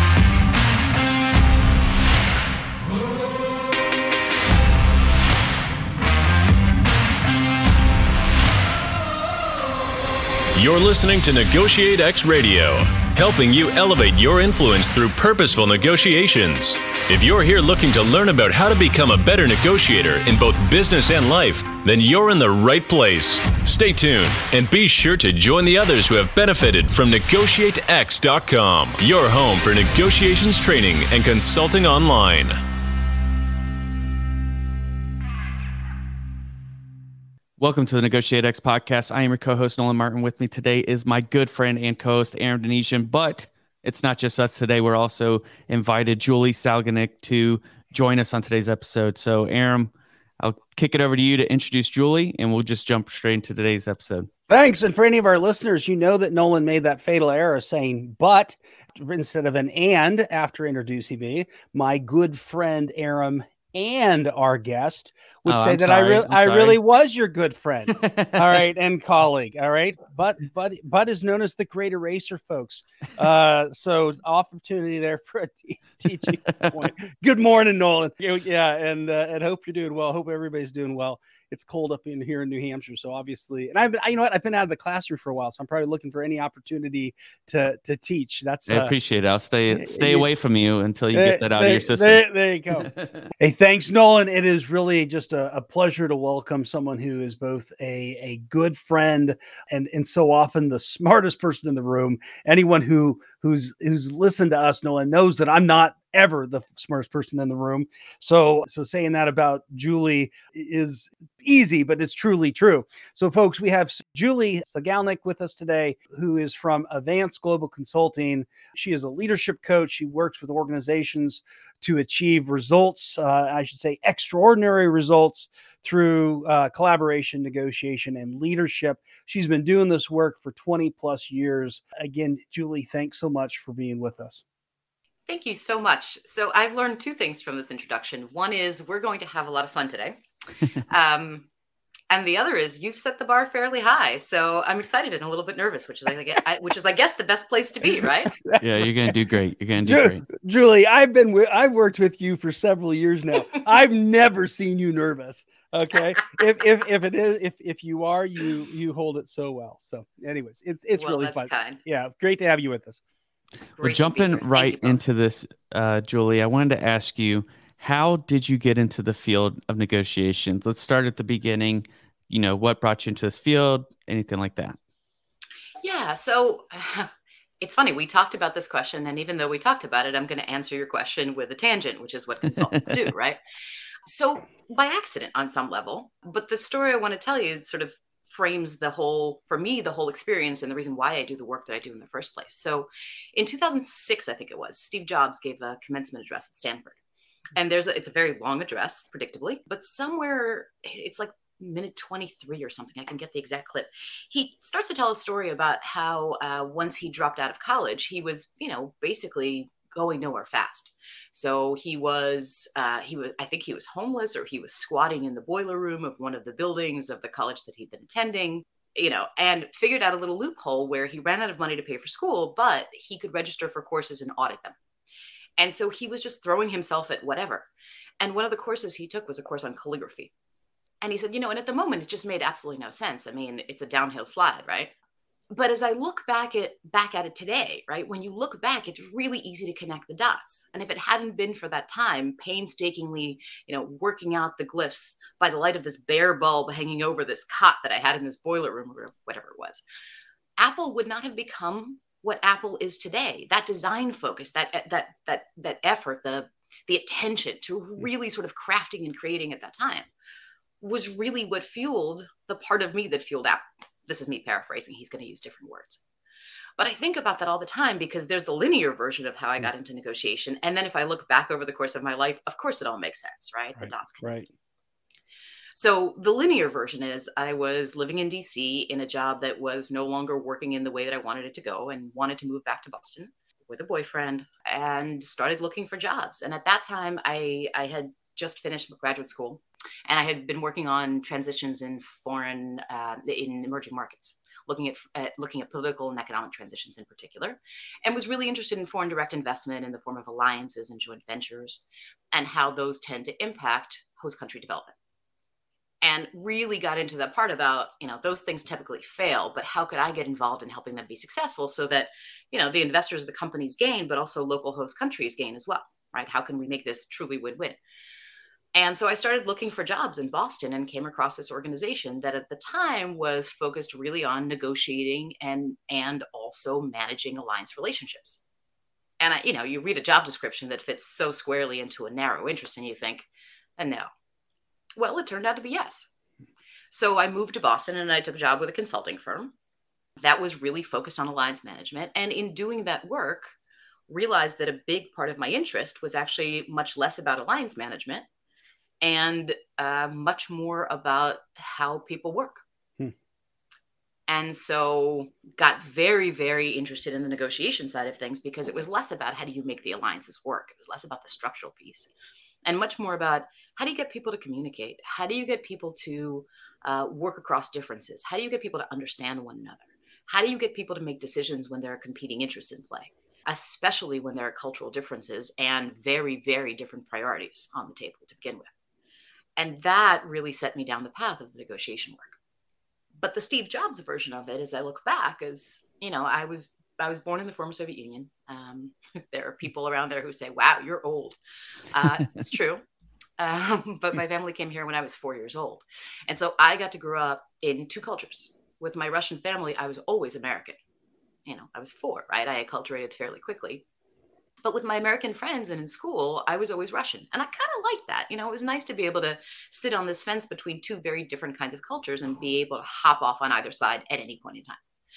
You're listening to Negotiate X Radio, helping you elevate your influence through purposeful negotiations. If you're here looking to learn about how to become a better negotiator in both business and life, then you're in the right place. Stay tuned and be sure to join the others who have benefited from NegotiateX.com, your home for negotiations training and consulting online. Welcome to the Negotiate X podcast. I am your co-host Nolan Martin. With me today is my good friend and co-host Aram Donigian. But it's not just us today. We're also invited Julie Salganik to join us on today's episode. So, Aram, I'll kick it over to you to introduce Julie, and we'll just jump straight into today's episode. Thanks. And for any of our listeners, you know that Nolan made that fatal error saying but instead of an and after introducing me. My good friend Aram and our guest would Oh, say I'm that I sorry. really I'm I really was your good friend. all right, and colleague. All right. But but but is known as the great eraser, folks. Uh so opportunity there for a teaching point. Good morning, Nolan. Yeah, Yeah, and uh, and hope you're doing well. Hope everybody's doing well. It's cold up in here in New Hampshire, so obviously, and I've been, I, you know what, I've been out of the classroom for a while, so I'm probably looking for any opportunity to to teach. That's I uh, appreciate it. I'll stay stay away from you until you there- get that out there- of your system. There, there you go. Hey, thanks, Nolan. It is really just a, a pleasure to welcome someone who is both a, a good friend and and so often the smartest person in the room. Anyone who who's who's listened to us, Nolan, knows that I'm not ever the smartest person in the room. So so saying that about Julie is easy, but it's truly true. So, folks, we have Julie Salganik with us today, who is from Advanced Global Consulting. She is a leadership coach. She works with organizations to achieve results, uh, I should say, extraordinary results through uh, collaboration, negotiation, and leadership. She's been doing this work for 20 plus years. Again, Julie, thanks so much for being with us. Thank you so much. So I've learned two things from this introduction. One is we're going to have a lot of fun today. um, and the other is you've set the bar fairly high. So I'm excited and a little bit nervous, which is I guess, I, which is I guess the best place to be, right? yeah, you're gonna do great. You're gonna do Ju- great. Julie, I've been wi- I've worked with you for several years now. I've never seen you nervous. Okay, if if if it is if if you are, you you hold it so well. So, anyways, it's it's well, really that's fun. kind. Yeah, great to have you with us. Well, Great to be jumping right into this, uh, Julie, I wanted to ask you, how did you get into the field of negotiations? Let's start at the beginning. You know, what brought you into this field? Anything like that? Yeah. So it's funny. We talked about this question. And even though we talked about it, I'm going to answer your question with a tangent, which is what consultants do, right? So by accident on some level. But the story I want to tell you sort of frames the whole, for me, the whole experience and the reason why I do the work that I do in the first place. So in 2006, I think it was, Steve Jobs gave a commencement address at Stanford. And there's a, it's a very long address, predictably, but somewhere it's like minute 23 or something. I can get the exact clip he starts to tell a story about how uh, once he dropped out of college, he was, you know, basically going nowhere fast. So he was, uh, he was, I think he was homeless or he was squatting in the boiler room of one of the buildings of the college that he'd been attending, you know, and figured out a little loophole where he ran out of money to pay for school, but he could register for courses and audit them. And so he was just throwing himself at whatever. And one of the courses he took was a course on calligraphy. And he said, you know, and at the moment it just made absolutely no sense. I mean, it's a downhill slide, right? But as I look back at back at it today, right? When you look back, it's really easy to connect the dots. And if it hadn't been for that time, painstakingly, you know, working out the glyphs by the light of this bare bulb hanging over this cot that I had in this boiler room or whatever it was, Apple would not have become what Apple is today. That design focus, that eh, that that that effort, the the attention to mm. really sort of crafting and creating at that time was really what fueled the part of me that fueled Apple. This is me paraphrasing. He's going to use different words. But I think about that all the time because there's the linear version of how I hmm. got into negotiation. And then if I look back over the course of my life, of course it all makes sense, right? The dots connect. Right. So the linear version is I was living in DC in a job that was no longer working in the way that I wanted it to go and wanted to move back to Boston with a boyfriend and started looking for jobs. And at that time I I had just finished graduate school and I had been working on transitions in foreign, uh, in emerging markets, looking at, at, looking at political and economic transitions in particular, and was really interested in foreign direct investment in the form of alliances and joint ventures, and how those tend to impact host country development. And really got into that part about, you know, those things typically fail, but how could I get involved in helping them be successful so that, you know, the investors, of the companies gain, but also local host countries gain as well, right? How can we make this truly win win? And so I started looking for jobs in Boston and came across this organization that at the time was focused really on negotiating and and also managing alliance relationships. And I, you know, you read a job description that fits so squarely into a narrow interest and you think, and no. Well, it turned out to be yes. So I moved to Boston and I took a job with a consulting firm that was really focused on alliance management. And in doing that work, realized that a big part of my interest was actually much less about alliance management and uh, much more about how people work. Hmm. And so got very, very interested in the negotiation side of things because it was less about how do you make the alliances work. It was less about the structural piece and much more about how do you get people to communicate? How do you get people to uh, work across differences? How do you get people to understand one another? How do you get people to make decisions when there are competing interests in play, especially when there are cultural differences and very, very different priorities on the table to begin with? And that really set me down the path of the negotiation work. But the Steve Jobs version of it, as I look back, is you know I was I was born in the former Soviet Union. Um, there are people around there who say, "Wow, you're old." Uh, it's true, um, but my family came here when I was four years old, and so I got to grow up in two cultures. With my Russian family, I was always American. You know, I was four, right? I acculturated fairly quickly, but with my American friends and in school, I was always Russian. And I kind of liked that. You know, it was nice to be able to sit on this fence between two very different kinds of cultures and be oh. able to hop off on either side at any point in time.